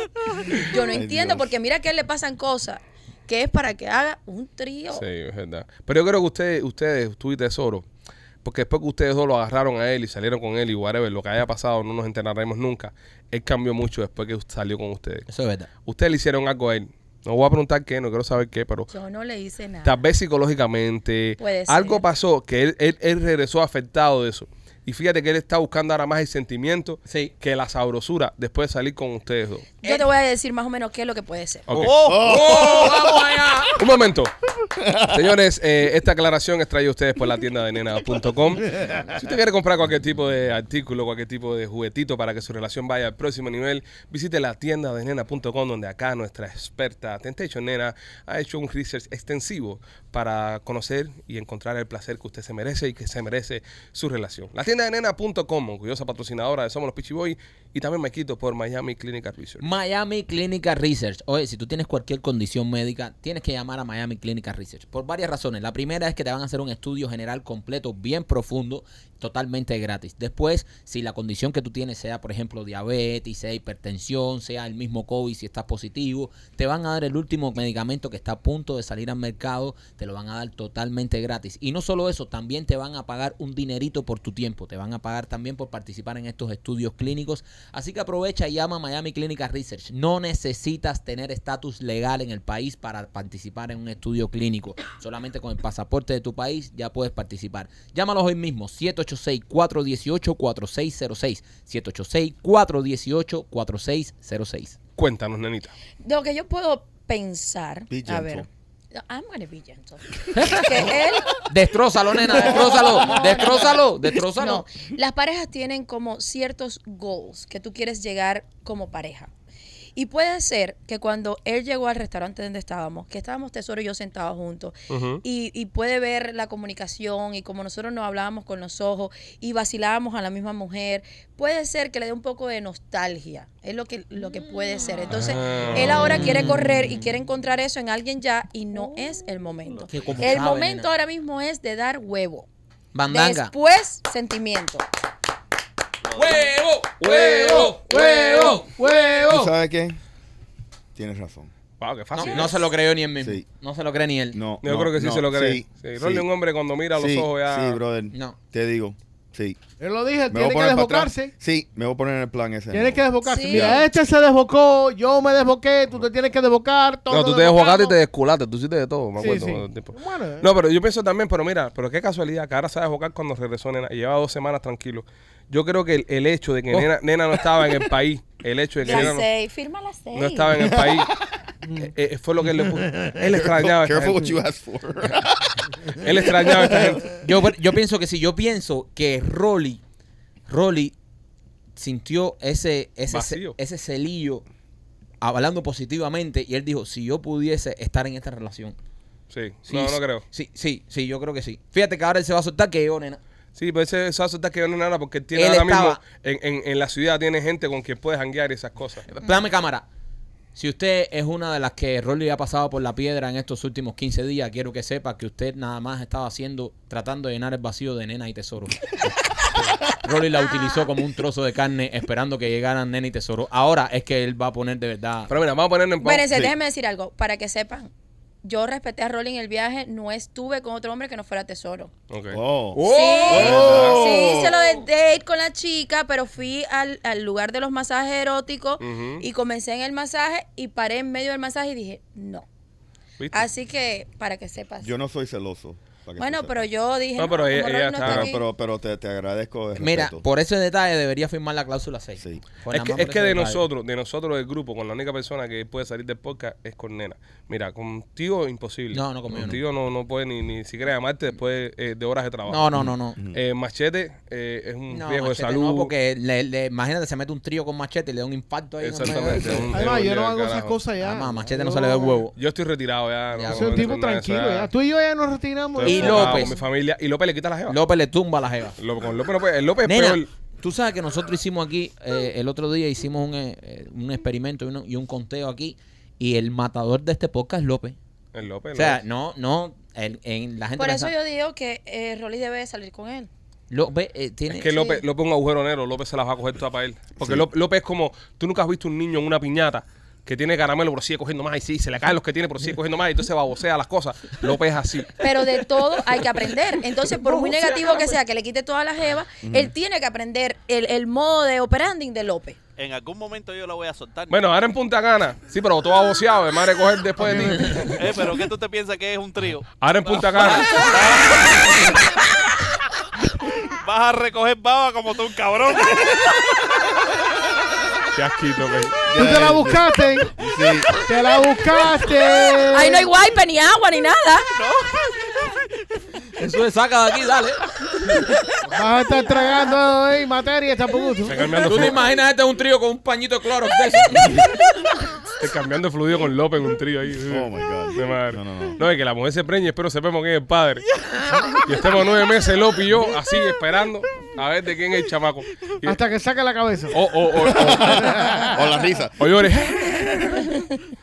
Gun. Yo no Ay, entiendo Dios. porque mira que a él le pasan cosas que es para que haga un trío. Sí, es verdad. Pero yo creo que ustedes, ustedes, tú y Tesoro, porque después que ustedes dos lo agarraron a él y salieron con él y whatever, lo que haya pasado no nos enteraremos nunca. Él cambió mucho después que salió con ustedes. Eso es verdad. Ustedes le hicieron algo a él. No voy a preguntar qué, no quiero saber qué, pero Yo no le hice nada. Tal vez psicológicamente. Puede ser. Algo pasó que él, él- él regresó afectado de eso. Y fíjate que él está buscando ahora más el sentimiento Sí. que la sabrosura después de salir con ustedes dos. Yo te voy a decir más o menos qué es lo que puede ser. Ok. ¡Oh! ¡Vamos allá! Un momento. Señores, eh, esta aclaración es traída a ustedes por la tienda de nena.com. Si usted quiere comprar cualquier tipo de artículo, cualquier tipo de juguetito para que su relación vaya al próximo nivel, visite la tienda de nena.com donde acá nuestra experta Temptation Nena ha hecho un research extensivo para conocer y encontrar el placer que usted se merece y que se merece su relación. La tienda de nena.com, orgullosa patrocinadora de Somos los Pichi Boy y también me quito por Miami Clinical Research. Miami Clinical Research. Oye, si tú tienes cualquier condición médica, tienes que llamar a Miami Clinical Research. Por varias razones. La primera es que te van a hacer un estudio general completo, bien profundo, totalmente gratis. Después, si la condición que tú tienes sea, por ejemplo, diabetes, sea hipertensión, sea el mismo COVID, si estás positivo, te van a dar el último medicamento que está a punto de salir al mercado, te lo van a dar totalmente gratis. Y no solo eso, también te van a pagar un dinerito por tu tiempo. Te van a pagar también por participar en estos estudios clínicos. Así que aprovecha y llama a Miami Clinical Research. No necesitas tener estatus legal en el país para participar en un estudio clínico. Solamente con el pasaporte de tu país ya puedes participar. Llámalos hoy mismo, 786-418-4606. 786-418-4606. Cuéntanos, nenita. Lo que yo puedo pensar, Be a gentle. ver. I'm gonna be gentle. que él Destrózalo, nena, destrózalo, destrózalo, No, destrózalo. las parejas tienen como ciertos goals que tú quieres llegar como pareja. Y puede ser que cuando él llegó al restaurante donde estábamos, que estábamos Tesoro y yo sentados juntos, y, y puede ver la comunicación y como nosotros nos hablábamos con los ojos y vacilábamos a la misma mujer, puede ser que le dé un poco de nostalgia. Es lo que, lo que puede ser. Entonces, él ahora quiere correr y quiere encontrar eso en alguien ya y no es el momento. Que como El sabe, momento nena. ahora mismo es de dar huevo. Mandanga. Después, sentimiento. ¡Huevo! ¡Huevo! ¡Huevo! ¿Tú sabes qué? Tienes razón. Wow, qué No, fácil. no se lo creyó ni él mismo. Sí. No se lo cree ni él. No. Yo no, creo que sí no, se lo cree. Sí, Rolly, sí, un hombre cuando mira a los sí, ojos ya. Sí, brother. No. Te digo. Sí. Él lo dije, Me voy tiene a que poner para atrás. desbocarse. Sí, me voy a poner en el plan ese. Tiene que desbocarse. Sí. Mira, este se desbocó, yo me desboqué, tú te tienes que desbocar. Todo no, tú te desbocaste y te desculaste. Tú hiciste de todo, me Sí, acuerdo. sí. todo el tiempo. Bueno, eh. No, pero yo pienso también, pero mira, pero qué casualidad que ahora sabe jugar cuando regresó Nena. Y lleva dos semanas tranquilo. Yo creo que el, el hecho de Oh. que nena, Nena no estaba en el país, el hecho de que Nena La no, seis, firma la seis. no estaba en el país, eh, eh, fue lo que él le puso. Él extrañaba. a esta Careful what gente. you ask for. Él extrañaba a esta gente. Yo, yo pienso que sí, yo pienso que Rolly, Rolly sintió ese, ese, Vacío. ese celillo hablando positivamente y él dijo, si yo pudiese estar en esta relación. Sí, Sí, no, sí, no creo. Sí, sí, sí, yo creo que sí. Fíjate que ahora él se va a soltar que yo, nena. Sí, pero ese sazo está que yo no nada porque él tiene Él ahora mismo estaba- en, en, en la ciudad tiene gente con quien puedes hanguear y esas cosas. Dame cámara. Si usted es una de las que Rolly ha pasado por la piedra en estos últimos 15 días, quiero que sepa que usted nada más estaba haciendo, tratando de llenar el vacío de nena y tesoro. Rolly la utilizó como un trozo de carne esperando que llegaran nena y tesoro. Ahora es que él va a poner de verdad. Pero mira, vamos a ponernos en pausa. Espérense, déjenme decir algo, para que sepan. Yo respeté a Rolly en el viaje, no estuve con otro hombre que no fuera tesoro. Ok. Oh. Sí, Oh. sí, hice lo de date con la chica, pero fui al, al lugar de los masajes eróticos Ujú. y comencé en el masaje y paré en medio del masaje y dije, no. ¿Viste? Así que, para que sepas. Yo no soy celoso. para que bueno, tú pero sepas. yo dije, No, no, pero como ella- Rolly ella no está- está Pero, aquí". pero, pero te, te agradezco el Mira, respeto. por ese detalle debería firmar la cláusula 6. Sí. Es que, es que de nosotros, de nosotros del grupo, con la única persona que puede salir del podcast es con Nena. Mira, contigo imposible. No, no, conmigo no. Contigo no, no puede ni, ni siquiera llamarte después eh, de horas de trabajo. No, no, no, no. Mm. Eh, machete eh, es un No, riesgo de Machete salud. no, porque le- le- imagínate, se mete un trío con machete y le da un impacto ahí. en el medio. Exactamente. un- Además, un yo no hago carajo. esas cosas ya. Además, Ah, machete no se le ve el huevo. Yo estoy retirado ya. Ya, Yo Soy un tipo nada de eso, tranquilo ya. Tú y yo ya nos retiramos. Estoy Y ya. enfocado López. con Mi familia. Y López le quita la jeva. López le tumba la jeva. Lo- con López, no puede- el López es Nena, peor. tú sabes que nosotros hicimos aquí, eh, el otro día hicimos un, eh, eh, un experimento y, uno- y un conteo aquí, y el matador de este podcast es López. El López. O sea, López. no, no, el- en la gente Por eso piensa, yo digo que eh, Rolly debe de salir con él. López eh, tiene... Es que López, López es un agujero negro, López se las va a coger todas para él. Porque Ló- López es como, tú nunca has visto un niño en una piñata que tiene caramelo pero sigue cogiendo más y sí, se le caen los que tiene pero sigue cogiendo más y entonces babosea las cosas. López es así. Pero de todo hay que aprender. Entonces, por muy negativo que sea que le quite toda la jeva, él tiene que aprender el, el modo de operanding de López. En algún momento yo la voy a soltar. Bueno, ahora en Punta Cana, sí, pero todo baboseado, de madre coger después de ti. Eh, pero ¿qué tú te piensas que es un trío? Ahora en Punta Cana. Vas a recoger baba como tú, un cabrón. Qué asquito, güey. Tú te la buscaste. Sí. Te la buscaste. Ahí no hay wipe, ni agua, ni nada. Eso es, saca de aquí, dale. Vas a estar tragando eh, materia, está por gusto. Estoy cambiando, Tú te fluido, imaginas este es un trío con un pañito de cloro. de eso? estoy cambiando fluido con López en un trío ahí. Oh my God. De madre. No, no, no. es que la mujer se preñe, espero sepamos quién es el padre. Y estemos nueve meses, López y yo, así esperando a ver de quién es el chamaco. Oh, Y- Hasta que saca la cabeza. o- o- o- o- O la risa. O llores.